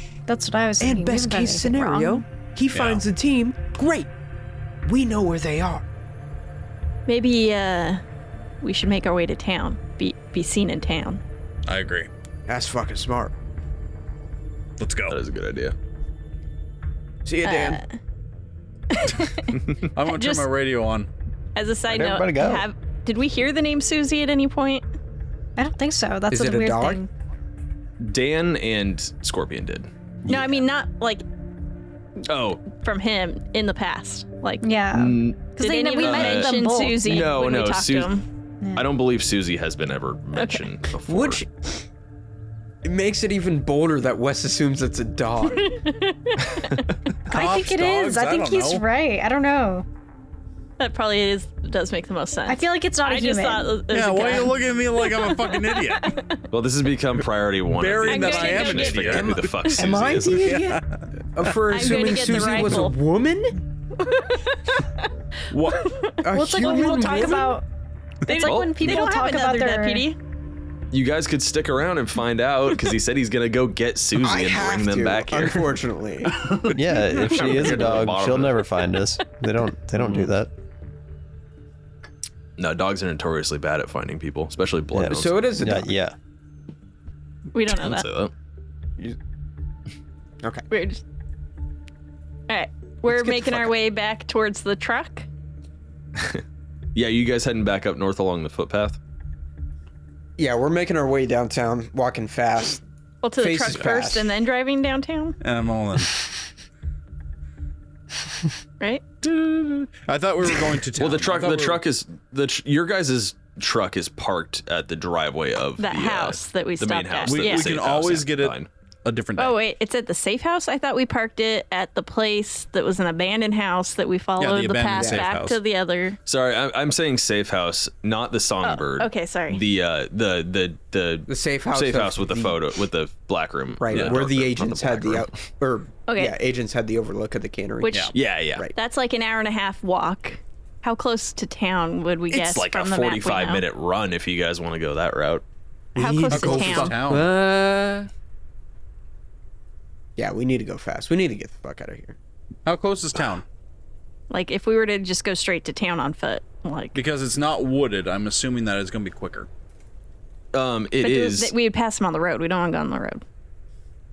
That's what I was And thinking. We best haven't done case anything wrong. scenario, he finds the team. Great. We know where they are. Maybe uh, we should make our way to town. Be be seen in town. I agree. That's fucking smart. Let's That go. is a good idea. See you, Dan. Uh, I'm gonna Just- turn my radio on. As a side Where'd note, everybody go? have did we hear the name Susie at any point? I don't think so. Is That's a it a weird dog? thing. Dan and Scorpion did. No, I mean not like Oh from him in the past. Like Hmm. Yeah. Because did we any of them met them mention both. Susie no, when no, we talked Su- to him? I don't believe Susie has been ever mentioned before. Which it makes it even bolder that Wes assumes it's a dog. I think Cops, it is. dogs, I I think don't he's know. right. I don't know. That probably is does make the most sense. I feel like it's not a I just human. thought it was Yeah, a why are gun. you looking at me like I'm a fucking idiot? Well, this has become priority one. Burying of the that I am an investigations. idiot. Figure out Who the fuck Susie Am I is. the idiot? Uh, For I'm going to assuming get the Susie was a rifle. woman? What? A Well, it's like when people human talk woman? about. They It's like don't- when they people don't talk have about another their deputy. You guys could stick around and find out because he said he's gonna go get Susie I and have bring them to, back here. unfortunately. Yeah, if she is a dog, she'll never find us. They don't. They don't do that. No, dogs are notoriously bad at finding people, especially Yeah. blood. Yeah, so it is a Yeah, dog. yeah. We don't know that. Okay. We're just... All right, we're get the making fuck our out. way back towards the truck. yeah, you guys heading back up north along the footpath. Yeah, we're making our way downtown, walking fast. Well, to the Faces truck first, past. and then driving downtown, And I'm all in. right? I thought we were going to town. Well, the I truck, thought the we truck is the tr- your guys's truck is parked at the driveway of That the, uh, house that we the main stopped house. at. that We, the Yeah. we safe can house always at. get it Fine. a different day. Oh wait, it's at the safe house. I thought we parked it at the place that was an abandoned house that we followed the, abandoned path safe back house. to the other. Sorry, I'm, I'm saying safe house, not the songbird. Oh, okay, sorry. The uh, the the the The safe house. safe of house with the, photo with the black room. Right, Yeah, where dark the room, not agents black had the room. out, or Okay. yeah, agents had the overlook of the cannery. Which- yeah. Yeah, yeah. Right. That's like an hour and a half walk. How close to town would we It's guess like a from the map we 45 know? minute run if you guys want to go that route. How We need close to to go town? town. yeah, we need to go fast. We need to get the fuck out of here. How close is town? Like if we were to just go straight to town on foot, like Because it's not wooded, I'm assuming that it's going to be quicker. Um, it but do- is. th- we would pass them on the road. We don't want to go on the road.